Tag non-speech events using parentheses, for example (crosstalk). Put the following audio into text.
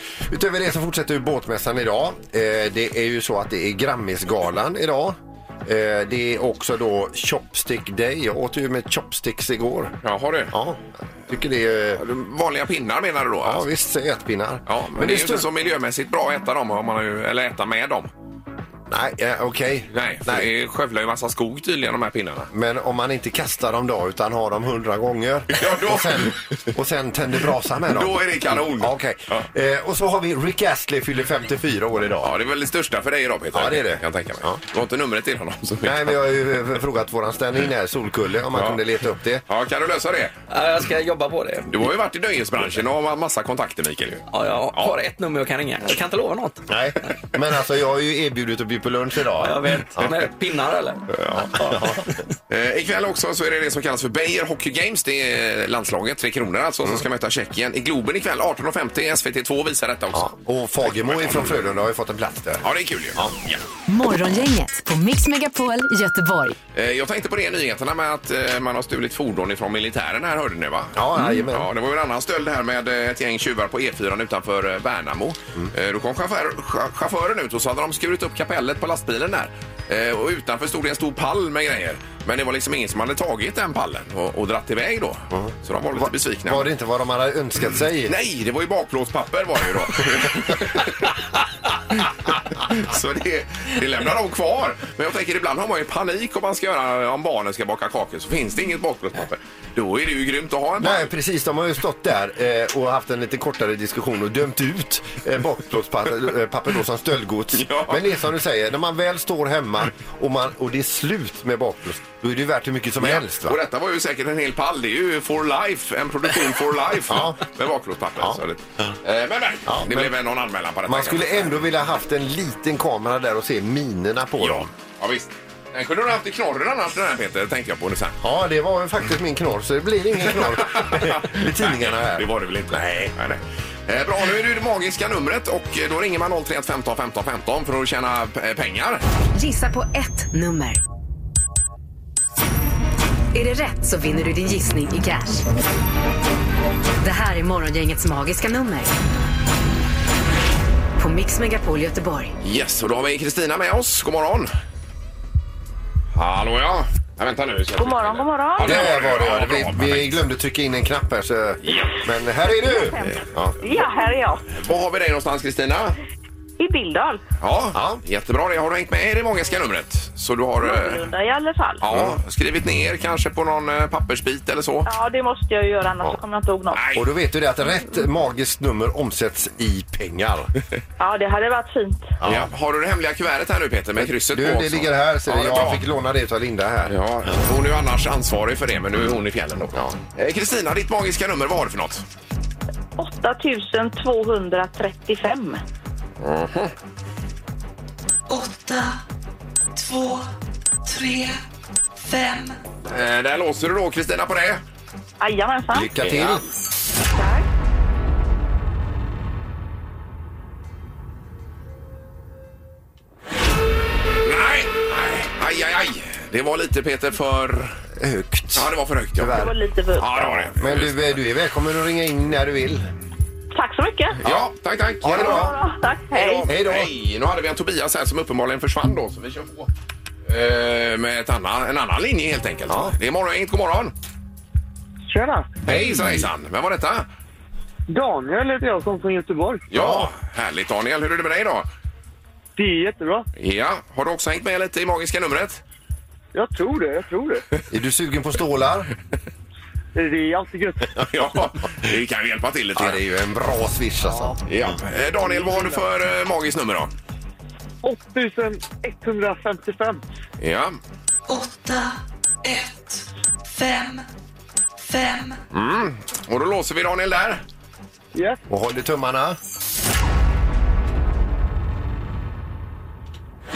Utöver det så fortsätter ju båtmässan idag. Eh, det är ju så att det är Grammisgalan idag. Eh, det är också då Chopstick Day. Jag åt ju med chopsticks igår. Ja, har du? Ja, tycker det är... Vanliga pinnar menar du då? Ja, visst, ätpinnar. Ja, men, det är ju inte så miljömässigt bra att äta dem, om man har ju, eller äta med dem. Nej, eh, okej. Nej, för Nej. det skövlar ju massa skog tydligen, de här pinnarna. Men om man inte kastar dem då, utan har dem hundra gånger (laughs) Ja, då- och, sen, och sen tänder brasan med dem. Då är det kanon. Ja, Okej. Ja. Eh, och så har vi Rick Astley fyller 54 år idag. Ja, det är väl det största för dig idag Peter? Ja, det är det. Kan jag tänka mig. Ja. Du har inte numret till honom? Så Nej, men jag har ju eh, frågat våran stand-in här, Solkulle, om man Ja. kunde leta upp det. Ja, kan du lösa det? Ja, jag ska jobba på det. Du har ju varit i nöjesbranschen och har massa kontakter Mikael. ju. Ja, jag har ett nummer jag kan ringa. Jag kan inte lova något. Nej, men alltså jag har ju erbjudit att bjuda på lunch idag. Ja, Jag vet. Med pinnar eller? Ja. Eh, ikväll också så är det det som kallas för Beijer Hockey Games. Det är landslaget, Tre Kronor alltså, Mm. som ska möta Tjeckien i Globen ikväll. 18.50 SVT2 visar detta också. Ja, Ja, Och Fagemo från Frölunda har ju fått en plats där. det är kul ju. Ja. Morgongänget på Mix Megapol Göteborg. Eh, Jag tänkte på det i nyheterna med att eh, man har stulit fordon ifrån militären här hörde ni va? Ja, jajamän. Mm. Ja, det var ju en annan stöld här med eh, ett gäng tjuvar på E4 utanför eh, Värnamo. Mm. Eh, Då kom chaufför, cha- chauffören ut och så hade de skurit upp kapellet på lastbilen där. Eh, Och utanför stod det en stor pall med grejer. Men det var liksom ingen som hade tagit den pallen och, och dratt iväg då. Så de var lite besvikna. Var det inte vad de hade önskat sig? Nej, det var ju bakplåtspapper var det (laughs) ju då. så det, det lämnar de kvar. Men jag tänker ibland har man ju panik om man ska göra, om barnen ska baka kakor så finns det inget bakplåtspapper. Då är det ju grymt att ha en Nej, precis. De har ju stått där eh, och haft en lite kortare diskussion och dömt ut eh, bakplåtspapper eh, papper då som stöldgods. Ja. Men det är som du säger, när man väl står hemma och, man, och det är slut med bakplåt, då är det ju värt hur mycket som helst. Va? Och detta var ju säkert en hel pall. Det är ju For Life, en produktion For Life Ja. med bakplåtspapper. Så det, Eh, men men, det blev väl någon anmälan på detta. Man skulle kanske. ändå vilja haft en liten kamera där och se minerna på Ja, dem. ja visst. Den kunde du ha haft i knorren annars den här Peter, tänkte jag på nu sen. Ja, det var ju faktiskt min knorr, så det blir ingen knorr (laughs) i tidningarna Nej, Det här. var det väl inte? Nej. nej, nej. Eh, bra, nu är det det magiska numret och eh, då ringer man 031 15 15 15 för att tjäna eh, pengar. Gissa på ett nummer. Är det rätt så vinner du din gissning i cash. Det här är Morgongängets magiska nummer. På Mix Megapol Göteborg. Yes, och då har vi Kristina med oss. God morgon! Hallå ja! Nej, vänta nu. Ska jag God morgon, trycka god morgon. in Där var det, ja. bra, Vi, vi perfekt. glömde trycka in en knapp här, så... men här är du! Ja. Ja, här är jag. Var har vi dig någonstans Kristina? I Billdal. Ja, Ja. jättebra det. Har du hängt med i det magiska numret? Så du har eh, Någorlunda i alla fall. ja, skrivit ner kanske på någon eh, pappersbit eller så? Ja, det måste jag ju göra, annars så kommer jag inte ihåg något. Nej, Och då vet du det att rätt magiskt nummer omsätts i pengar. (laughs) Ja, det hade varit fint. ja. har du det hemliga kuvertet här nu Peter med krysset Du, på? det också? ligger här. Så Ja, det är bra. jag fick låna det av Linda här. Ja, hon är ju annars ansvarig för det, men nu är hon i fjällen då. Eh, Kristina, ditt magiska nummer, vad har du för något? 8235. 8, 2, 3, 5. Eh, där låser du då, Kristina, på det. Jajamensan. Lycka till! Ja. Tack. Nej! nej, Aj, aj, aj! Det var lite, Peter, för... Högt. Ja, det var för högt. Ja, Det var Tyvärr. lite för... ja det var det. Men du, eh, du är välkommen att ringa in när du vill. Tack så mycket. Ja, tack, tack. Ha det bra. Ja, tack. Hej. Hej då. Hej, nu hade vi en Tobias här som uppenbarligen försvann då, så vi kör på. Eh, med ett annan, en annan linje helt enkelt. Ja. Det är morgon, god morgon. Tjena! Hejsan, hejsan. Vem var detta? Daniel heter jag, kom från Göteborg. Ja, härligt Daniel. Hur är det med dig idag? Det är jättebra. Ja, har du också hängt med lite i magiska numret? Jag tror det, jag tror det. Är du sugen på stålar? Det är alltid gött. (laughs) Ja, vi kan ju hjälpa till lite Ja, grann. det är ju en bra swish alltså. Ja. Eh, Daniel, vad har du för eh, magiskt nummer då? 8155. Ja. 8, 1, 5, 5. Mm. Och då låser vi Daniel där. Yes. Och håll i tummarna.